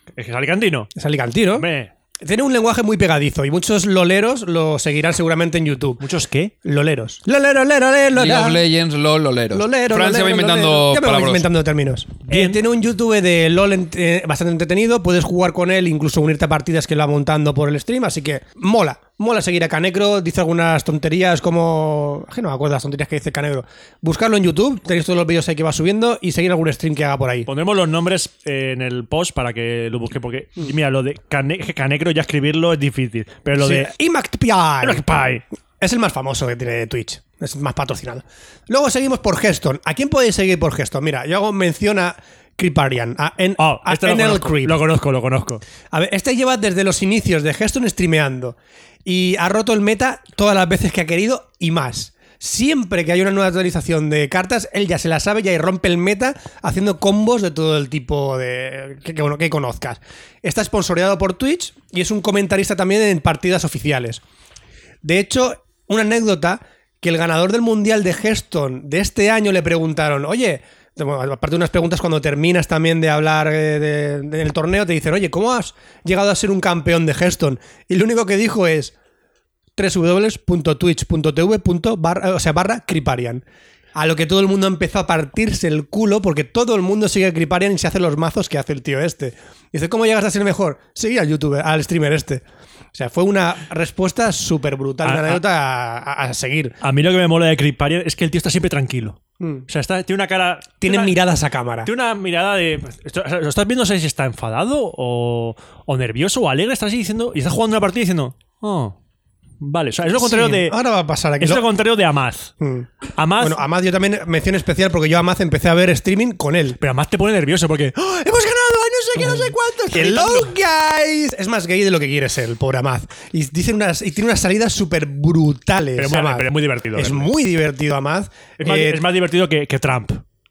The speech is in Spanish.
Es que es alicantino. Es alicantino. Hombre, Tiene un lenguaje muy pegadizo y muchos loleros lo seguirán seguramente en YouTube. ¿Muchos qué? Loleros. Lolero, lolero, lolero. League of Legends, LOL, Loleros. Lolero, Fran se va lolero, inventando lolero. Ya me voy palabras. inventando términos. Bien. Eh, tiene un YouTube de LOL ent- eh, bastante entretenido. Puedes jugar con él, incluso unirte a partidas que lo va montando por el stream. Así que mola. Mola seguir a Canecro. Dice algunas tonterías como. ay, no me acuerdo las tonterías que dice Canecro. Buscarlo en YouTube. Tenéis todos los vídeos ahí que va subiendo y seguir algún stream que haga por ahí. Pondremos los nombres eh, en el post para que lo busque, porque y mira, lo de cane- Canecro ya escribirlo es difícil, pero lo Sí. de Y MacPie. MacPie. Es el más famoso que tiene Twitch. Es el más patrocinado. Luego seguimos por Geston. ¿A quién podéis seguir por Geston? Mira, yo hago mención a Creeparian, a, en, Oh, a este lo NL conozco, Creep. lo conozco, lo conozco. A ver, este lleva desde los inicios de Geston streameando y ha roto el meta todas las veces que ha querido y más. Siempre que hay una nueva actualización de cartas, él ya se la sabe ya y rompe el meta haciendo combos de todo el tipo de que, que, bueno, que conozcas. Está sponsoreado por Twitch y es un comentarista también en partidas oficiales. De hecho, una anécdota que el ganador del Mundial de Geston de este año le preguntaron, oye, bueno, aparte de unas preguntas cuando terminas también de hablar eh, de- de- del torneo, te dicen, oye, ¿cómo has llegado a ser un campeón de Geston? Y lo único que dijo es www.twitch.tv. barra- o sea, barra Criparian. A lo que todo el mundo empezó a partirse el culo porque todo el mundo sigue a Criparian y se hace los mazos que hace el tío este. Y dice, ¿cómo llegas a ser mejor? Seguí al youtuber, al streamer este. O sea, fue una respuesta súper brutal, una A- a- anécdota a, a- a seguir. A mí lo que me mola de Creeparian es que el tío está siempre tranquilo. O sea, está, Mm. tiene una cara. Tienen una- miradas a cámara. Tiene una mirada de. esto- o sea, Lo estás viendo, no sé si está enfadado o, o nervioso o alegre. Estás así diciendo. Y estás jugando una partida diciendo. Oh, vale. O sea, es lo contrario Sí, de. Ahora va a pasar aquí. es lo Lo- contrario de Amaz. Mm. Amaz. Bueno, Amad, yo también mención especial porque yo Amad empecé a ver streaming con él. pero Amaz te pone nervioso porque. ¡Ah! ¡Hemos ganado! ¡Ay, no sé qué, no sé cuántos! ¡Hello, guys! Es más gay de lo que quiere ser, el pobre Amaz. Y, dicen unas, y tiene unas salidas súper brutales. Pero muy- Amaz. pero es muy divertido Es verlo. muy divertido, Amaz. Es más, Eh, es más divertido que, que Trump.